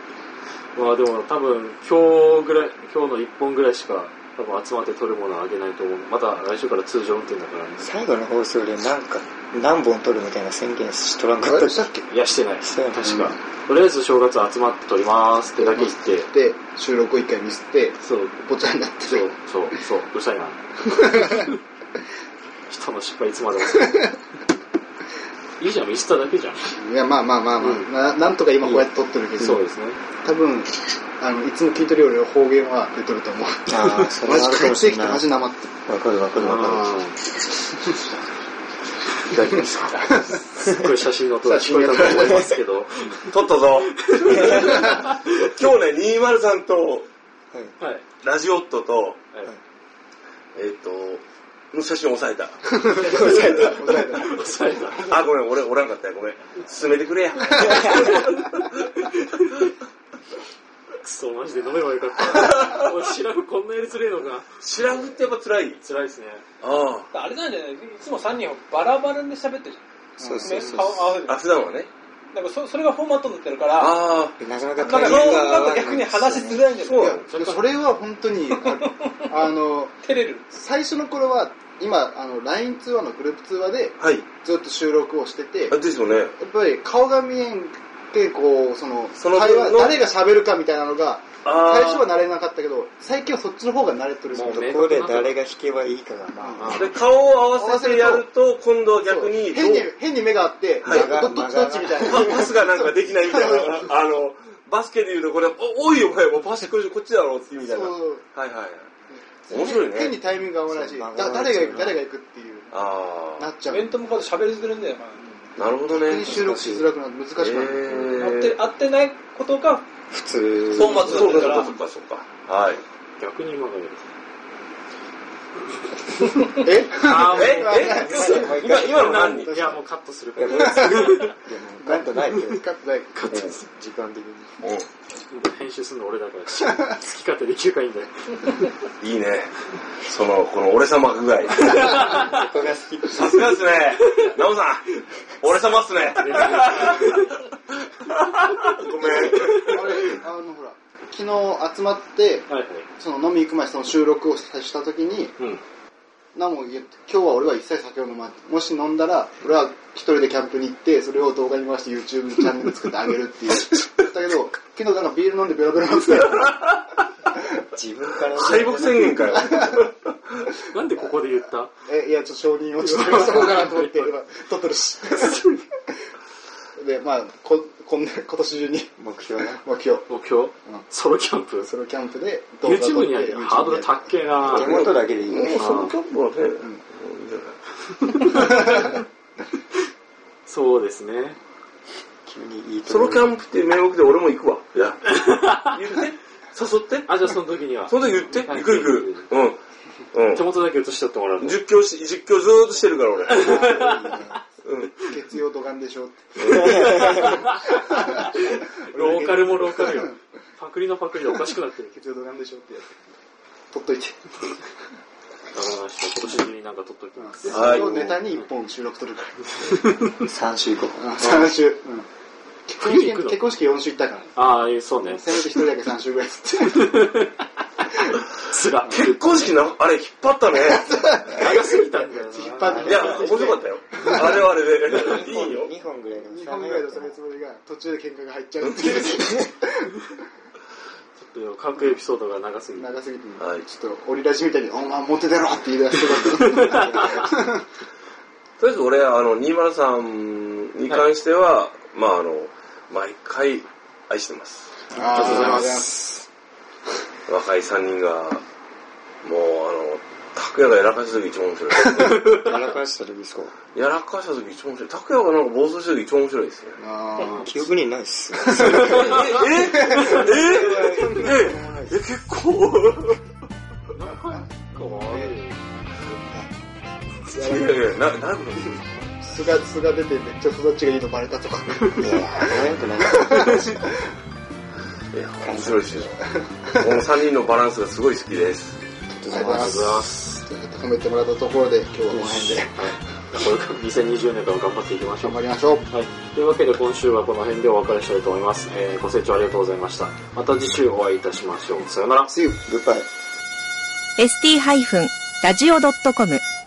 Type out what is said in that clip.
まあでも多分今日ぐらい、今日の1本ぐらいしか多分集まって撮るものはあげないと思う。また来週から通常運転だからね。最後の放送でなんか何本撮るみたいな宣言しとらんあかったれっしたっけいや、してない。してない確か。とりあえず正月集まって撮りますってだけ言って。で、収録を一回見せて、そう、ぽちゃになって。そう、そう、そう、うるさいな。 人の失敗いつまでもする。いいじゃん、ミスっただけじゃん。いや、まあまあまあまあ、うんななんとか今こうやって撮ってるけど、そうですね。多分、あの、いつも聞いてるよりは方言は出てると思う。けああ、それマはあジるか帰もっしてれきなてい。マわジなまってかるわかるわかる。いただきます。 すっごい写真の音が聞こえたと思いますけど。撮ったぞ。 今日ね、203と、はい。はい。ラジオットと、はいえっと、の写真押さ えた。る。抑えた。あ、ごめん、俺、おらんかったよ、ごめん。進めてくれ や。クソ、マジで飲めばよか った。俺、シラフこんなやりづれえのか。シラフってやっぱ辛い。辛いですね。ああれなんじゃないいつも3人はバラバラで喋ってるじそうゃん。そねう、そう。顔合わせてあ。あ、普段はね。なんかそそれがフォーマットになってるから、ああ。なかなかなんタかイミそングうが合なわるとない逆に話しづらいんじゃないそういやそれは本当に、ああの、照れる。最初の頃は、今、あの、LINE 通話のグループ通話ではい。ずっと収録をしてて、やあっですよね。ぱり顔が見えんって、こう、その、その会話、分の誰が喋るかみたいなのが、あ最初は慣れなかったけど、最近はそっちの方が慣れてるもうねどこで誰が弾けばいいかがな。あで顔を合わせてやると、今度は逆に、変にどう、変に目があって、はいどどっちどっちみたいな。パパスがなんかできないみたいな。 あの、バスケで言うと、これ、おおいお前、もうパスこっちこっちだろ、ってみたいな。はそういはい。面白い変ね。にタイミングが合わないし、そうだ誰が行く、誰が行くっていう、あなっちゃう。面と向かうと喋りづらいんだよ。あ。なるほ本ど当ね。に収録しづらくなる、難しくなえる。ー会って会ってないことが、普通。フォーマットそうだか、ったからそうか、そうか。はい。逆に今のやつ。えあええ今、今の何人いや、もうカットするかいや、らも。うカットないけど。カッ トない。時間的に。編集するの俺だから、好き勝手できるからいいんだよ。いいね。その、この俺様具合。ここが好き。さすがですね。ナオさん、俺様っすね。ごめん。あれ、あの、ほら、昨日集まって、はいはい。その飲み行く前、その収録をした時に、うん。なも言って今日は俺は一切酒を飲まない。もし飲んだら、俺は一人でキャンプに行って、それを動画に回して YouTube チャンネル作ってあげるっていう。だけど、昨日なんかビール飲んでベロベロなんです けど、自分から。敗北宣言かよ。なんでここで言ったえ、いや、ちょっと承認をちょっと出そうかなと思って、今、撮ってるし。で、まあ、こ、こんな、今年中に目標な。目標。目標ソロキャンプソロキャンプで動画を撮って YouTube にあるハードル高っけえな手元だけでいいよ。そのキャンプはね、そうですね。急にいいとソこロキャンプって名目で俺も行くわ。いや。言って。誘って。あ、じゃあその時には。その時言って。行く行く。うん。うん手。元だけ映しとってもらうと。実況し、実況ずーっとしてるから俺。うん。月曜土眼でしょって。ローカルもローカルよ。パクリのパクリでおかしくなってるけど。月曜土眼でしょってやつ。撮っといて。 わかりました。今年中になんか撮っときうんま。ですはいそれをネタに1本収録撮るから。 3週後。 3週。うん結婚式行くの結婚式4週行ったから。ああ、そうね。せめて1人だけ3週ぐらいっつって。す ら。結婚式な、あれ引っ張ったね。長すぎたんだよな。引っ張っていや、面白かったよ。あれはあれで。いいよ。 2本ぐらいの日本ぐらいのそれつもりが途中で喧嘩が入っちゃうって いうちょっと関係エピソードが長すぎて。長すぎて、はいちょっと折り出しみたいに「お前モテてろ!」って言い出してたとりあえず俺、あの、203に関しては、まああの、毎回愛してます。ありがとうございます若い3人が、もうあの、拓也がやらかした時一番 面白い。やらかした時ですかやらかした時一番面白い。拓也がなんか暴走した時一番面白いですね。あ記憶にないっす。ええええ結構。ーいやいや、な、なるほど。素が素が出てめっちゃ育ちがいいのバレたとかいやー、くない。いや、面白いですよ。この3人のバランスがすごい好きです。ありがとうございますということで褒めてもらったところで今日はこの辺でこれから2020年から頑張っていきましょう頑。張りましょうはい、というわけで今週はこの辺でお別れしたいと思います、えーご清聴ありがとうございましたまた次週お会いいたしましょうさようなら See you. Goodbye. ST-radio.com